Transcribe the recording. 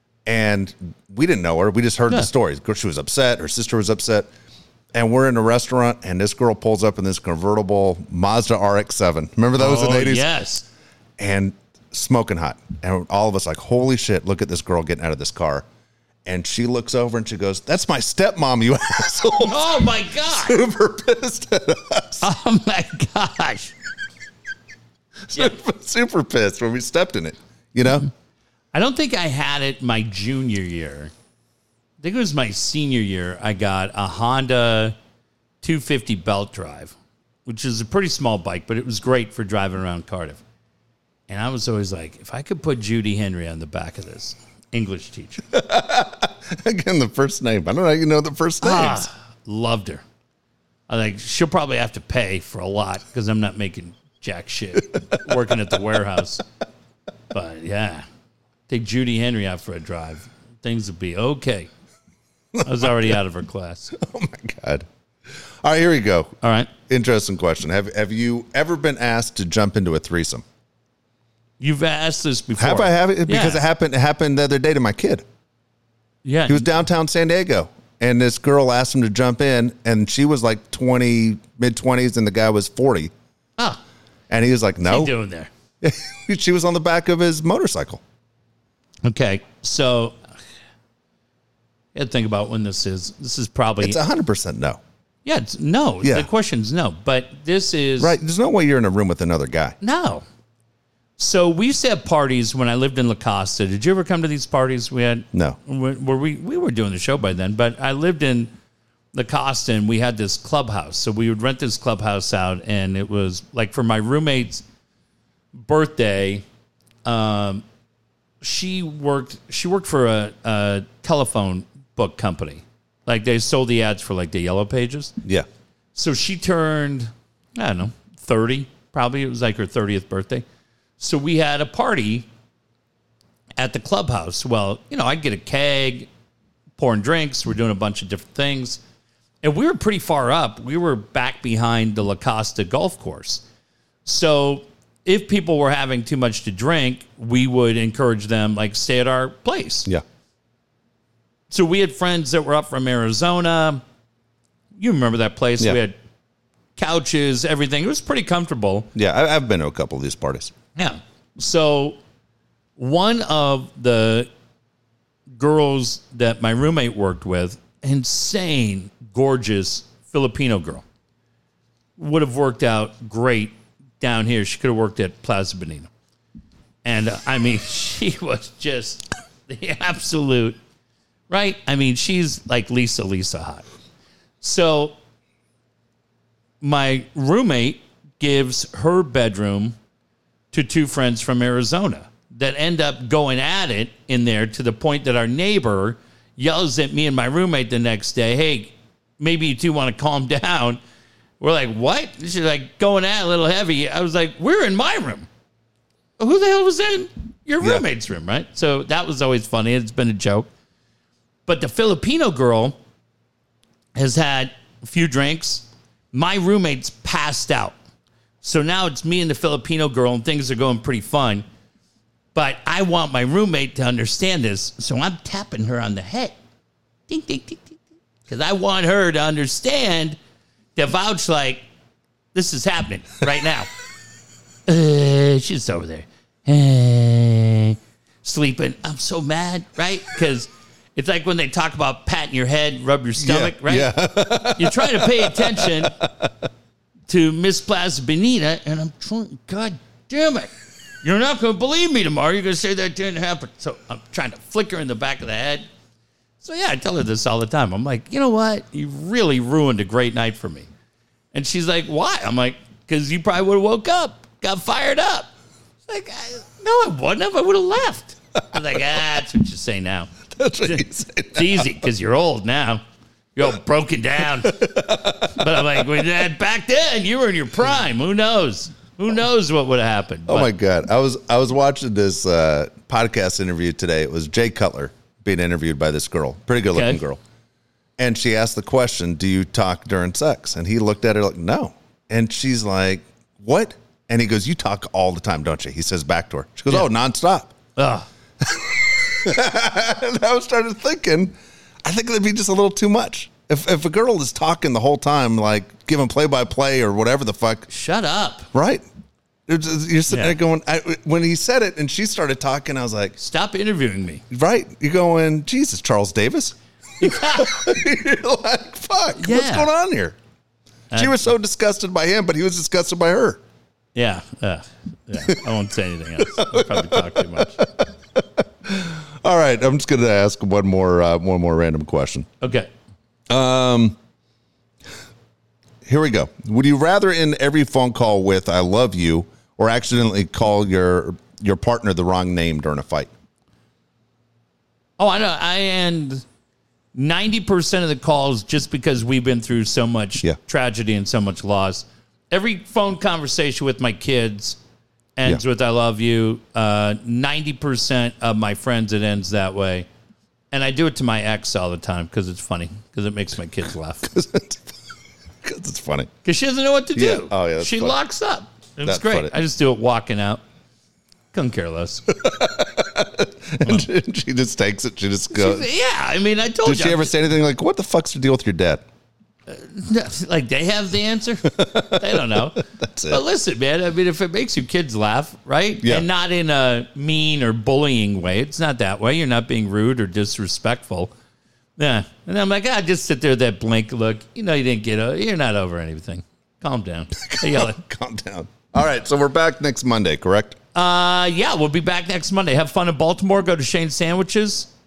And we didn't know her. We just heard Yeah. the stories. She was upset. Her sister was upset. And we're in a restaurant, and this girl pulls up in this convertible Mazda RX-7. Remember those in oh, the 80s? yes. and smoking hot. And all of us like, holy shit, look at this girl getting out of this car. And she looks over and she goes, That's my stepmom, you asshole. Oh my god. Super pissed at us. Oh my gosh. Yeah. Mm-hmm. Super pissed when we stepped in it. You know? I don't think I had it my junior year. I think it was my senior year. I got a Honda 250 belt drive, which is a pretty small bike, but it was great for driving around Cardiff. And I was always like, if I could put Judy Henry on the back of this English teacher, Again, the first name. I don't know how you know the first names. Ah, loved her. I think she'll probably have to pay for a lot because I'm not making jack shit working at the warehouse. But yeah, take Judy Henry out for a drive. Things would be okay. I was already out of her class. Oh my God. All right, here we go. All right. Interesting question. Have have you ever been asked to jump into a threesome? You've asked this before. Have I have it? Because Yeah. it happened it happened the other day to my kid. Yeah. He was downtown San Diego, and this girl asked him to jump in, and she was like twenty, mid twenties, and the guy was forty, ah, and he was like, what are you "No." doing there? she was on the back of his motorcycle. Okay, so I had to think about when this is. This is probably It's hundred percent no, yeah. It's, no, Yeah. the question's no, but this is right? There's no way you're in a room with another guy. No. So we used to have parties when I lived in La Costa. Did you ever come to these parties? We had No. Were, were we we were doing the show by then, but I lived in La Costa and we had this clubhouse. So we would rent this clubhouse out, and it was like for my roommate's birthday. Um, she worked she worked for a, a telephone book company. Like they sold the ads for like the Yellow Pages. Yeah, So she turned, I don't know, 30, probably. It was like her 30th birthday. So we had a party at the clubhouse. Well, you know, I'd get a keg, pouring drinks. We're doing a bunch of different things. And we were pretty far up. We were back behind the La Costa golf course. So if people were having too much to drink, we would encourage them, like, stay at our place. yeah, So we had friends that were up from Arizona. You remember that place? Yeah. We had couches, everything. It was pretty comfortable. yeah. I, I've been to a couple of these parties. Yeah. So one of the girls that my roommate worked with, insane, gorgeous Filipino girl, would have worked out great down here. She could have worked at Plaza Bonito. And uh, I mean, she was just the absolute, right? I mean, she's like Lisa, Lisa hot. So my roommate gives her bedroom to two friends from Arizona that end up going at it in there to the point that our neighbor yells at me and my roommate the next day, Hey, maybe you two want to calm down. We're like, What? She's like, going at it a little heavy. I was like, We're in my room. Who the hell was in your Yeah. roommate's room, right? So that was always funny. It's been a joke. But the Filipino girl has had a few drinks. My roommate's passed out. So now it's me and the Filipino girl, and things are going pretty fun. But I want my roommate to understand this, so I'm tapping her on the head. Ding, ding, ding, ding, ding. Because I want her to understand to vouch like, this is happening right now. uh, she's over there. Uh, sleeping. I'm so mad, right? Because it's like when they talk about patting your head, rub your stomach, right? Yeah, You're trying to pay attention to Miss Plaza Benita, and I'm trying, God damn it. You're not going to believe me tomorrow. You're going to say that didn't happen. So I'm trying to flick her in the back of the head. So yeah, I tell her this all the time. I'm like, you know what? You really ruined a great night for me. And she's like, why? I'm like, because you probably would have woke up, got fired up. She's like, I, no, I wouldn't have. I would have left. I'm like, ah, that's what you say now. that's what you say. It's easy because you're old now. You're all broken down. but I'm like, well, that- back then you were in your prime. Who knows? Who knows what would have happened? Oh But- my god! I was I was watching this uh, podcast interview today. It was Jay Cutler being interviewed by this girl, pretty good looking Okay. girl, and she asked the question, "Do you talk during sex?" And he looked at her like, "No," and she's like, "What?" And he goes, "You talk all the time, don't you?" He says back to her. She goes, Yeah. "Oh, nonstop." Ugh. And I was started thinking, I think that'd be just a little too much. If if a girl is talking the whole time, like giving play by play or whatever the fuck, Shut up. Right. It's- it's- You're sitting Yeah. there going, I, when he said it and she started talking, I was like, Stop interviewing me. right. You're going, Jesus, Charles Davis. you're like, fuck, what's Yeah. going on here? She was so disgusted by him, but he was disgusted by her. Yeah. Uh, yeah. I won't say anything else. I'll probably talk too much. All right. I'm just going to ask one more, uh, one more random question. Okay. Here we go. Would you rather end every phone call with "I love you" or accidentally call your your partner the wrong name during a fight? Oh, I know. I end ninety percent of the calls just because we've been through so much Yeah. tragedy and so much loss. Every phone conversation with my kids ends Yeah. with "I love you." Uh, Ninety percent of my friends it ends that way, and I do it to my ex all the time because it's funny because it makes my kids laugh Because it's funny. because she doesn't know what to do. Yeah. Oh, yeah, that's she funny. locks up. It's That's great. funny. I just do it walking out. Couldn't care less. And she just takes it. She just goes. yeah, I mean, I told Did you. she ever say anything like, "What the fuck's the deal with your dad"? like they have the answer. they don't know. That's it. But listen, man. I mean, if it makes your kids laugh, right? Yeah. And not in a mean or bullying way. It's not that way. You're not being rude or disrespectful. Yeah. And I'm like, ah, just sit there with that blank look. You know, you didn't get. O- you're not over anything. Calm down. Hey, y'all. Calm down. All right, so we're back next Monday, correct? Uh, yeah, we'll be back next Monday. Have fun in Baltimore. Go to Shane's Sandwiches.